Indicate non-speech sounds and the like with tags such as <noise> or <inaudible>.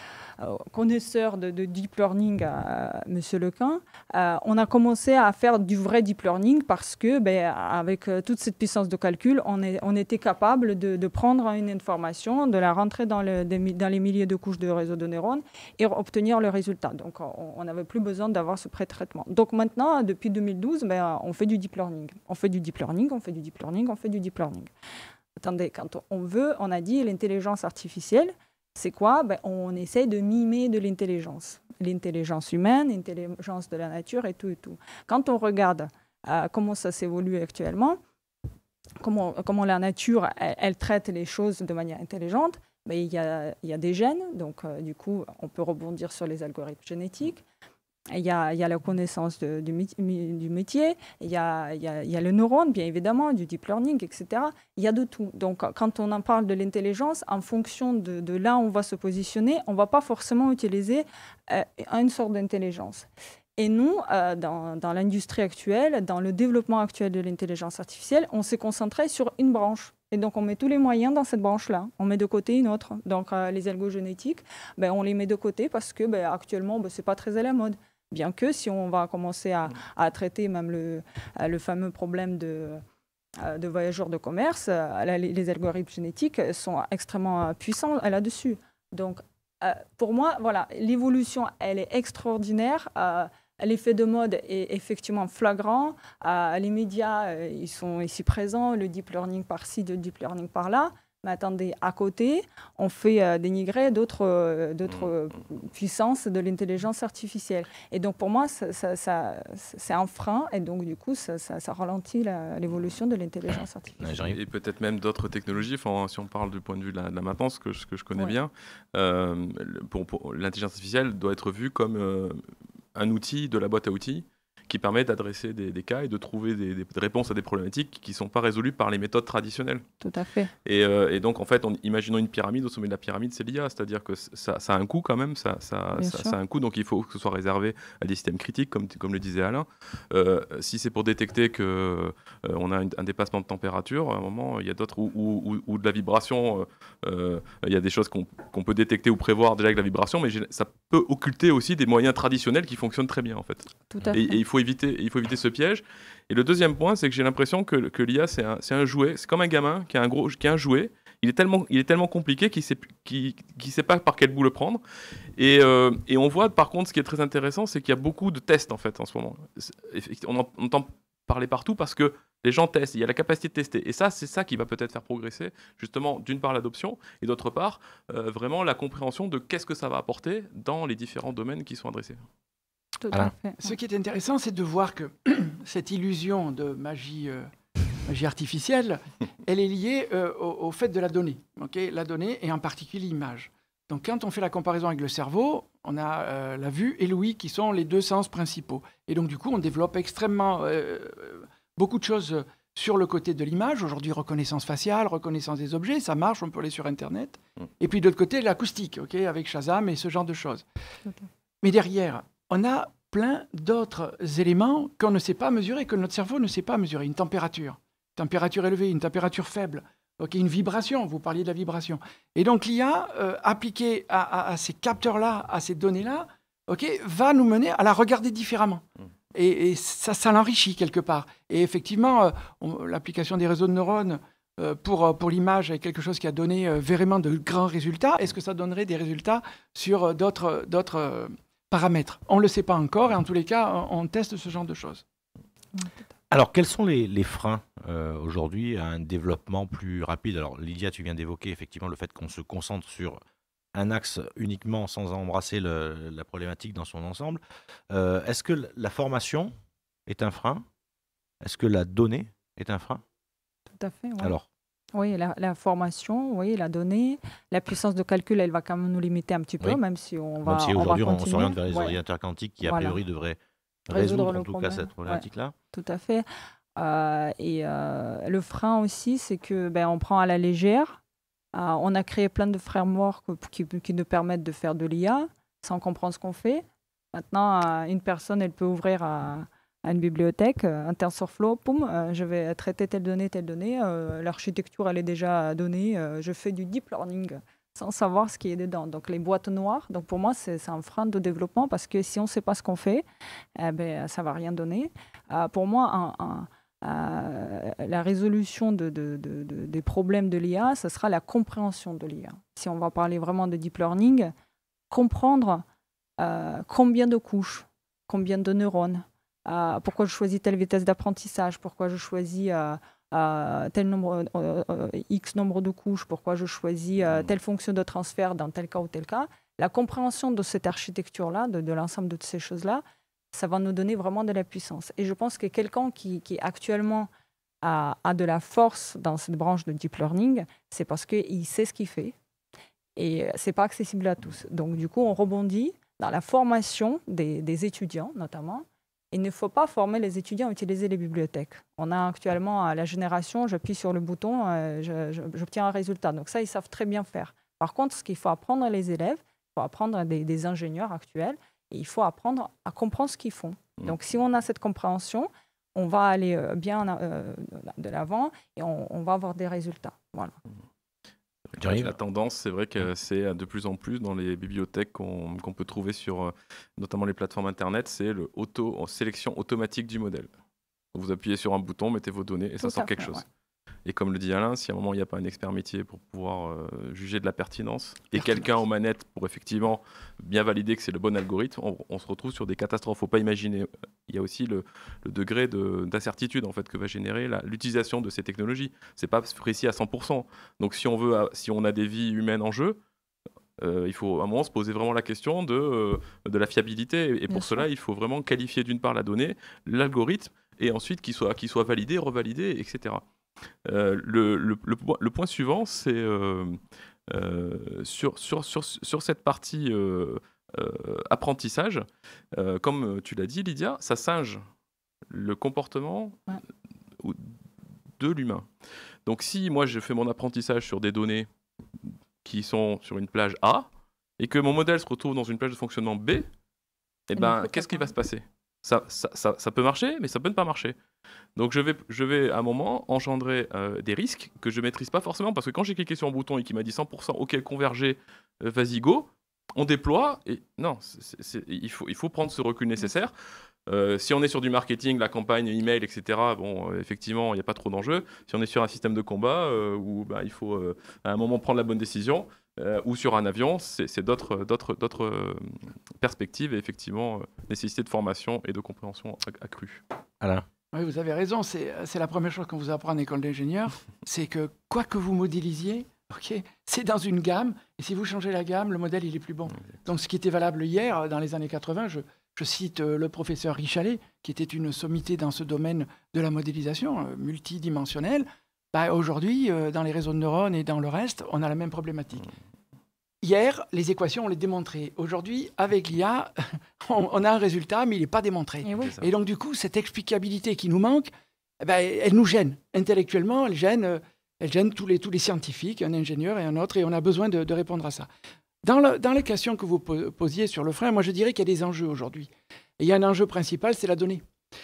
Euh, connaisseur de, deep learning, Monsieur Lequin, euh, on a commencé à faire du vrai deep learning parce que, ben, avec euh, toute cette puissance de calcul, on, était capable de, prendre une information, de la rentrer dans, le, dans, les milliers de couches de réseaux de neurones et obtenir le résultat. Donc, on n'avait plus besoin d'avoir ce pré-traitement. Donc maintenant, depuis 2012, ben, on fait du deep learning. On fait du deep learning, on fait du deep learning, on fait du deep learning. Attendez, quand on veut, on a dit l'intelligence artificielle, c'est quoi? Ben, On essaye de mimer de l'intelligence. L'intelligence humaine, l'intelligence de la nature et tout et tout. Quand on regarde euh, comment ça s'évolue actuellement, comment, la nature, elle, traite les choses de manière intelligente, mais il y a, il y a des gènes, donc du coup, on peut rebondir sur les algorithmes génétiques. Il y, a, il y a, la connaissance du, métier, il y, a, il, y a, le neurone, bien évidemment, du deep learning, etc. Il y a de tout. Donc, quand on en parle de l'intelligence, en fonction de, là où on va se positionner, on ne va pas forcément utiliser euh, une sorte d'intelligence. Et nous, euh, dans, dans l'industrie actuelle, dans le développement actuel de l'intelligence artificielle, on s'est concentré sur une branche. Et donc, on met tous les moyens dans cette branche-là. On met de côté une autre. Donc, euh, les algogénétiques, ben, on les met de côté parce que ben, actuellement, ben, ce n'est pas très à la mode. Bien que si on va commencer à, traiter même le, le fameux problème de, euh, voyageurs de commerce, euh, les algorithmes génétiques sont extrêmement puissants là-dessus. Donc, euh, pour moi, voilà, l'évolution, elle est extraordinaire. L'effet de mode est effectivement flagrant. les médias, ils sont ici présents, le deep learning par-ci, le deep learning par-là mais attendez, à côté, on fait euh, dénigrer d'autres euh, d'autres euh, puissances de l'intelligence artificielle. Et donc, pour moi, ça, ça, c'est un frein, et donc, du coup, ça, ralentit l'évolution de l'intelligence artificielle. Et peut-être même d'autres technologies, enfin, si on parle du point de vue de la, maintenance, que, que je connais bien, pour, l'intelligence artificielle doit être vue comme un outil de la boîte à outils qui permet d'adresser des, cas et de trouver des, réponses à des problématiques qui ne sont pas résolues par les méthodes traditionnelles. Tout à fait. Et, euh, donc, en fait, en imaginons une pyramide, au sommet de la pyramide, c'est l'IA, c'est-à-dire que ça, a un coût quand même, ça, ça, ça, a un coût, donc il faut que ce soit réservé à des systèmes critiques, comme, comme le disait Alain. Euh, si c'est pour détecter qu'on euh, on a un, dépassement de température, à un moment, il y a d'autres, ou, ou, de la vibration, il y a des choses qu'on peut détecter ou prévoir déjà avec la vibration, mais ça peut occulter aussi des moyens traditionnels qui fonctionnent très bien, en fait. Tout à fait. et il faut il faut éviter ce piège. Et le deuxième point, c'est que j'ai l'impression que, l'IA, c'est un, jouet. C'est comme un gamin qui a un, jouet. Il est tellement, il est tellement compliqué qu'il ne sait, pas par quel bout le prendre. Et, euh, et, on voit, par contre, ce qui est très intéressant, c'est qu'il y a beaucoup de tests, en fait, en ce moment. On, entend parler partout parce que les gens testent, il y a la capacité de tester. Et ça, c'est ça qui va peut-être faire progresser, justement, d'une part l'adoption, et d'autre part, euh, vraiment la compréhension de qu'est-ce que ça va apporter dans les différents domaines qui sont adressés. Ce qui est intéressant, c'est de voir que <clears throat> cette illusion de magie, euh, magie artificielle, <laughs> elle est liée euh, au, fait de la donnée. la donnée et en particulier l'image. Donc quand on fait la comparaison avec le cerveau, on a euh, la vue et l'ouïe qui sont les deux sens principaux. Et donc du coup, on développe extrêmement beaucoup de choses sur le côté de l'image. Aujourd'hui, reconnaissance faciale, reconnaissance des objets, ça marche, on peut aller sur Internet. Mm. Et puis de l'autre côté, l'acoustique, ok, avec Shazam et ce genre de choses. Mais derrière, on a plein d'autres éléments qu'on ne sait pas mesurer, que notre cerveau ne sait pas mesurer. Une température, température élevée, une température faible, une vibration, vous parliez de la vibration. Et donc l'IA, euh, appliquée à, ces capteurs-là, à ces données-là, ok, va nous mener à la regarder différemment. Mmh. Et, ça, ça l'enrichit quelque part. Et effectivement, euh, l'application des réseaux de neurones euh, pour, pour l'image est quelque chose qui a donné vraiment de grands résultats. Est-ce que ça donnerait des résultats sur d'autres paramètres. On ne le sait pas encore et en tous les cas, on, teste ce genre de choses. Alors, quels sont les, freins euh, aujourd'hui à un développement plus rapide? Alors, Lydia, tu viens d'évoquer effectivement le fait qu'on se concentre sur un axe uniquement sans embrasser la problématique dans son ensemble. Euh, est-ce que la formation est un frein? Est-ce que la donnée est un frein? Tout à fait. Alors, oui, la, formation, oui, la donnée, la puissance de calcul, elle va quand même nous limiter un petit peu, même si on va. Même si aujourd'hui on, s'oriente vers les ordinateurs quantiques qui, a priori, devraient résoudre, en tout cas cette problématique-là. tout à fait. Euh, et euh, le frein aussi, c'est que ben, on prend à la légère. Euh, on a créé plein de frameworks qui, qui nous permettent de faire de l'IA sans comprendre ce qu'on fait. Maintenant, une personne, elle peut ouvrir à à une bibliothèque, euh, un TensorFlow, poum, euh, je vais traiter telle donnée, telle donnée, euh, l'architecture elle est déjà donnée, je fais du deep learning sans savoir ce qui est dedans. Donc les boîtes noires, donc pour moi c'est un frein de développement parce que si on ne sait pas ce qu'on fait, eh ben, ça ne va rien donner. pour moi, la résolution de, des problèmes de l'IA, ce sera la compréhension de l'IA. Si on va parler vraiment de deep learning, comprendre combien de couches, combien de neurones, euh, pourquoi je choisis telle vitesse d'apprentissage, pourquoi je choisis euh, euh, tel nombre, X nombre de couches, pourquoi je choisis mmh. telle fonction de transfert dans tel cas ou tel cas? La compréhension de cette architecture-là, de, l'ensemble de ces choses-là, ça va nous donner vraiment de la puissance. Et je pense que quelqu'un qui, actuellement a, a, de la force dans cette branche de deep learning, c'est parce qu'il sait ce qu'il fait, et ce n'est pas accessible à tous. Donc du coup, on rebondit dans la formation des, étudiants notamment. Il ne faut pas former les étudiants à utiliser les bibliothèques. On a actuellement à la génération, j'appuie sur le bouton, euh, j'obtiens un résultat. Donc ça, ils savent très bien faire. Par contre, ce qu'il faut apprendre les élèves, il faut apprendre des, des ingénieurs actuels, et il faut apprendre à comprendre ce qu'ils font. Mmh. Donc si on a cette compréhension, on va aller euh, bien euh, de l'avant et on, va avoir des résultats. Voilà. La tendance, c'est vrai que c'est de plus en plus dans les bibliothèques qu'on peut trouver sur euh, notamment les plateformes Internet, c'est le auto, sélection automatique du modèle. Vous appuyez sur un bouton, mettez vos données et ça sort quelque chose. Et comme le dit Alain, si à un moment il n'y a pas un expert métier pour pouvoir euh, juger de la pertinence et quelqu'un aux manettes pour effectivement bien valider que c'est le bon algorithme, on, se retrouve sur des catastrophes. Faut pas imaginer. Il y a aussi le, degré d'incertitude en fait que va générer l'utilisation de ces technologies. C'est pas précis à 100%. Donc si on veut, si on a des vies humaines en jeu, euh, il faut à un moment se poser vraiment la question de, euh, de la fiabilité. Et pour cela, il faut vraiment qualifier d'une part la donnée, l'algorithme, et ensuite qu'il soit, qu'il soit validé, revalidé, etc. Euh, le, le, le, point suivant, c'est euh, euh, sur, sur, sur, sur, cette partie apprentissage, comme tu l'as dit, Lydia, ça singe le comportement de l'humain. Donc si moi je fais mon apprentissage sur des données qui sont sur une plage A et que mon modèle se retrouve dans une plage de fonctionnement B, eh ben, qu'est-ce qui va se passer? Ça, ça, ça, peut marcher, mais ça peut ne pas marcher. Donc je vais, je vais à un moment engendrer euh, des risques que je ne maîtrise pas forcément parce que quand j'ai cliqué sur un bouton et qu'il m'a dit 100% OK converger, euh, vas-y go, on déploie non, il, faut, il faut prendre ce recul nécessaire. Euh, si on est sur du marketing, la campagne, email, etc., bon, effectivement, il n'y a pas trop d'enjeux. Si on est sur un système de combat où bah, il faut à un moment prendre la bonne décision, ou sur un avion, c'est d'autres perspectives et effectivement nécessité de formation et de compréhension accrue. Alain oui, vous avez raison. C'est la première chose qu'on vous apprend en école d'ingénieur. <laughs> c'est que quoi que vous modélisiez, ok, c'est dans une gamme. Et si vous changez la gamme, le modèle, il est plus bon. Donc, ce qui était valable hier, dans les années 80, je, cite euh, le professeur Richalet, qui était une sommité dans ce domaine de la modélisation euh, multidimensionnelle. Bah, Aujourd'hui, euh, dans les réseaux de neurones et dans le reste, on a la même problématique. Hier, les équations, on les démontrait. Aujourd'hui, avec l'IA, <laughs> on, a un résultat, mais il n'est pas démontré. Et, donc, du coup, cette explicabilité qui nous manque, eh ben, elle nous gêne. Intellectuellement, elle gêne, euh, elle gêne tous, les, tous les scientifiques, un ingénieur et un autre, et on a besoin de, répondre à ça. Dans, dans, les questions que vous posiez sur le frein, moi, je dirais qu'il y a des enjeux aujourd'hui. Et il y a un enjeu principal, c'est la donnée.